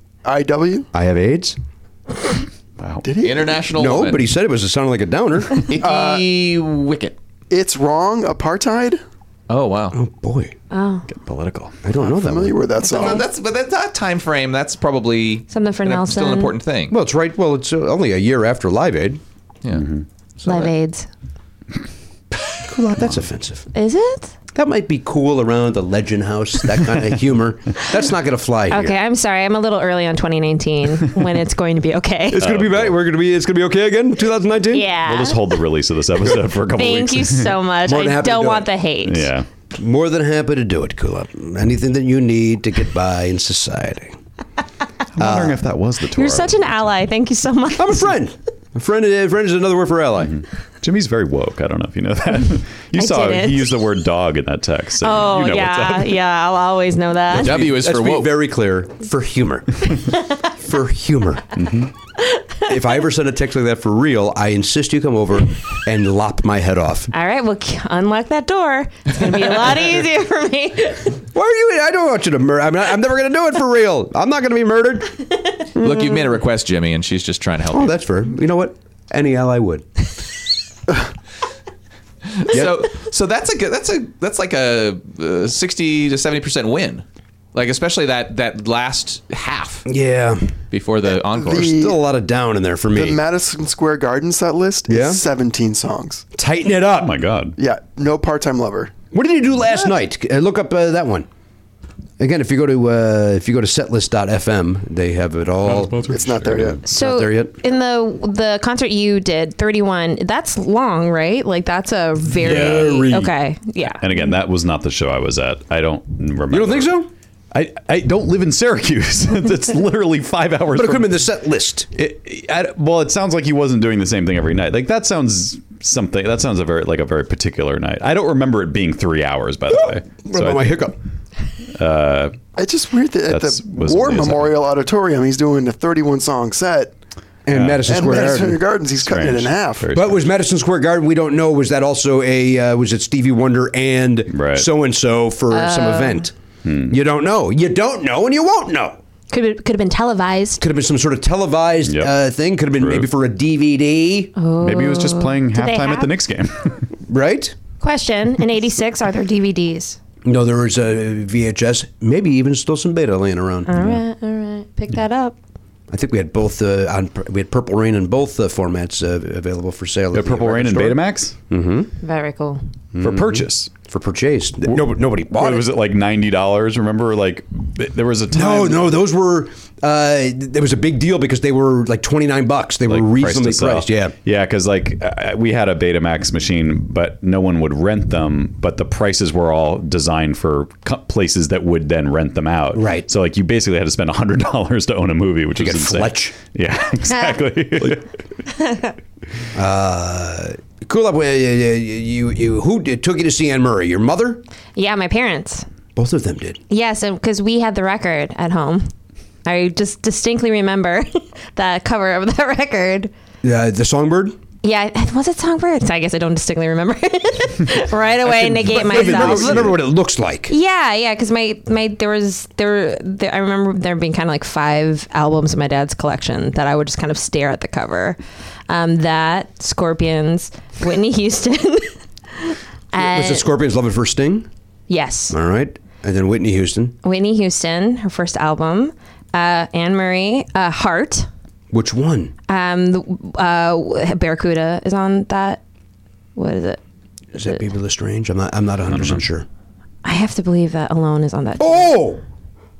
IW? I have AIDS. Wow. International. No, woman. but he said it was it sounded like a downer. Icky uh, wicket. It's wrong. Apartheid? Oh wow. Boy, Oh, get political. I don't know Uh, that Familiar one. with that Well, song. that's but that's not time frame. That's probably Something for an- Still an Nelson. important thing. Well, it's right. Well, it's uh, only a year after Live Aid. yeah. Live AIDS. Kulak, that's offensive. Is it? That might be cool around the Legend House, that kind of humor. That's not going to fly here. Okay, I'm sorry. I'm a little early on 2019 when it's going to be okay. It's going to be back. We're going to be. It's going to be okay again. 2019. yeah. We'll just hold the release of this episode for a couple Thank weeks. you so much. More than I happy to don't do want it. the hate. Yeah. More than happy to do it, Kulak. Anything that you need to get by in society. I'm wondering if that was the tour. You're such an ally. Thank you so much. I'm a friend. Mm-hmm. A friend. A friend is another word for ally. Jimmy's very woke. I don't know if you know that. you I saw didn't. he used the word dog in that text. So Oh, you know yeah. what's up. Yeah, I'll always know that. W is Let's for be woke. very clear for humor. for humor. Mm-hmm. If I ever send a text like that for real, I insist you come over and lop my head off. All right, well, k- unlock that door. It's going to be a lot easier for me. Why are you? I don't want you to murder. I'm, not, I'm never going to do it for real. I'm not going to be murdered. Look, you've made a request, Jimmy, and she's just trying to help. Oh, you. that's fair. You know what? Any ally would. So so that's a good, that's a that's like a uh, 60 to 70 percent win. Like especially that that last half Yeah. before the encore. the- Still a lot of down in there for The me. Madison Square Garden set list Yeah? is 17 songs. Tighten it up. Oh my god. Yeah, no part time lover. What did you do last night? Uh, look up uh, that one. Again, if you go to uh, if you go to setlist.fm, they have it all. It's not there yet. So Not there yet. in the the concert you did, 31, that's long, right? Like that's a very Okay. Yeah. And again, that was not the show I was at. I don't remember. You don't think so? I, I don't live in Syracuse. it's literally five hours. But it could from- have been the set list. It, I, well, it sounds like he wasn't doing the same thing every night. Like that sounds something. That sounds a very like a very particular night. I don't remember it being three hours. By the way, What So about I- my hiccup? It's just weird that at That's- the was War amazing. Memorial Auditorium, he's doing a 31 song set. and Madison And Square Garden. Madison Gardens, he's cutting it in Strange. half. Very But was Madison Square Garden? We don't know. Was that also a uh, was it Stevie Wonder and Right. so and so for some event? You don't know. You don't know, and you won't know. Could have, could have been televised. Could have been some sort of televised Yep. uh, thing. Could have been True. maybe for a DVD, Maybe he was just playing Did they halftime at have- the Knicks game. right? Question: In '86, are there DVDs? No, there was a VHS. Maybe even still some beta laying around. All right, all right. Pick that up. I think we had both uh, on. We had Purple Rain in both uh, formats uh, available for sale. the Purple Rain and Betamax Very cool. for Mm-hmm. purchase. for purchase. Nobody, nobody bought What was it like ninety dollars? Remember, like th- there was a No, time. no, those were uh, th- there was a big deal because they were like twenty nine bucks. They were like reasonably price to sell. priced. Yeah, yeah, because like uh, we had a Betamax machine, but no one would rent them. But the prices were all designed for co- places that would then rent them out. Right. So like you basically had to spend hundred dollars to own a movie, which is get insane. Fletch. Yeah, exactly. cool. Up, uh, you, you, who did, took you to see Anne Murray? Your mother? Yeah, my parents. Both of them did. Yes, because we had the record at home. I just distinctly remember the cover of that record. Uh, the Songbird. Yeah, I- was it Songbirds? I guess I don't distinctly remember. right away, negate Remember, myself. remember what it looks like. Yeah, yeah, because my my there was there, were- there I remember there being kind of like five albums in my dad's collection that I would just kind of stare at the cover. Um, that Scorpions, Whitney Houston. Was it and, Scorpions Love at First Sting? yes, All right, and then Whitney Houston. Whitney Houston, her first album. Uh, Anne Marie, uh, Heart. Which one? Um, the, uh, Barracuda is on that. What is it? Is that Baby Lestrange? I'm not. I'm not 100 percent sure. I have to believe that Alone is on that. Oh,